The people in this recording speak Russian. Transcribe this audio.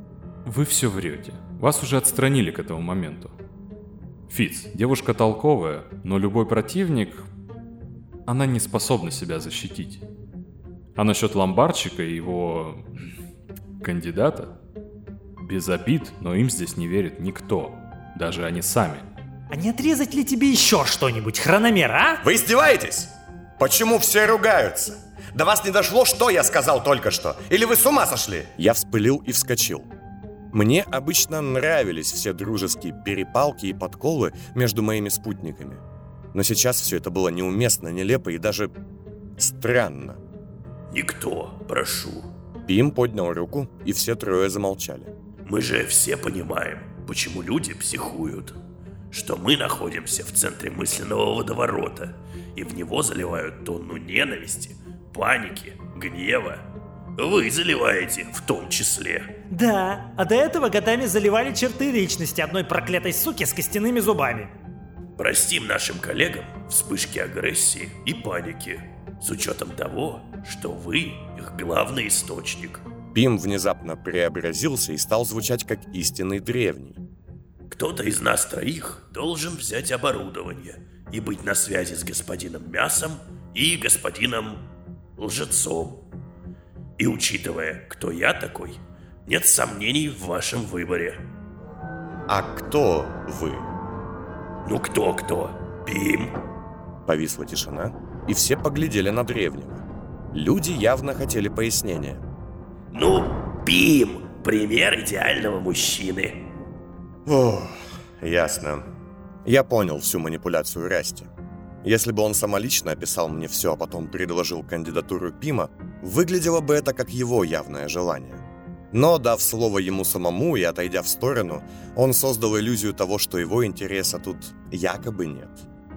Вы все врете. Вас уже отстранили к этому моменту. Фиц, девушка толковая, но любой противник... Она не способна себя защитить. А насчет ломбарчика и его... кандидата? Без обид, но им здесь не верит никто. Даже они сами. А не отрезать ли тебе еще что-нибудь, хрономер, а? Вы издеваетесь? Почему все ругаются? До вас не дошло, что я сказал только что? Или вы с ума сошли? Я вспылил и вскочил. Мне обычно нравились все дружеские перепалки и подколы между моими спутниками. Но сейчас все это было неуместно, нелепо и даже странно. Никто, прошу. Пим поднял руку, и все трое замолчали. Мы же все понимаем, почему люди психуют. Что мы находимся в центре мысленного водоворота, и в него заливают тонну ненависти, паники, гнева. Вы заливаете в том числе. Да, а до этого годами заливали черты личности одной проклятой суки с костяными зубами. Простим нашим коллегам вспышки агрессии и паники, с учетом того, что вы их главный источник. Пим внезапно преобразился и стал звучать как истинный древний. Кто-то из нас троих должен взять оборудование и быть на связи с господином Мясом и господином Лжецом. И учитывая, кто я такой, нет сомнений в вашем выборе. А кто вы? Ну кто-кто? Пим? Повисла тишина, и все поглядели на древнего. Люди явно хотели пояснения. Ну, Пим, пример идеального мужчины. Ох, ясно. Я понял всю манипуляцию Расти. Если бы он самолично описал мне все, а потом предложил кандидатуру Пима, выглядело бы это как его явное желание. Но, дав слово ему самому и отойдя в сторону, он создал иллюзию того, что его интереса тут якобы нет.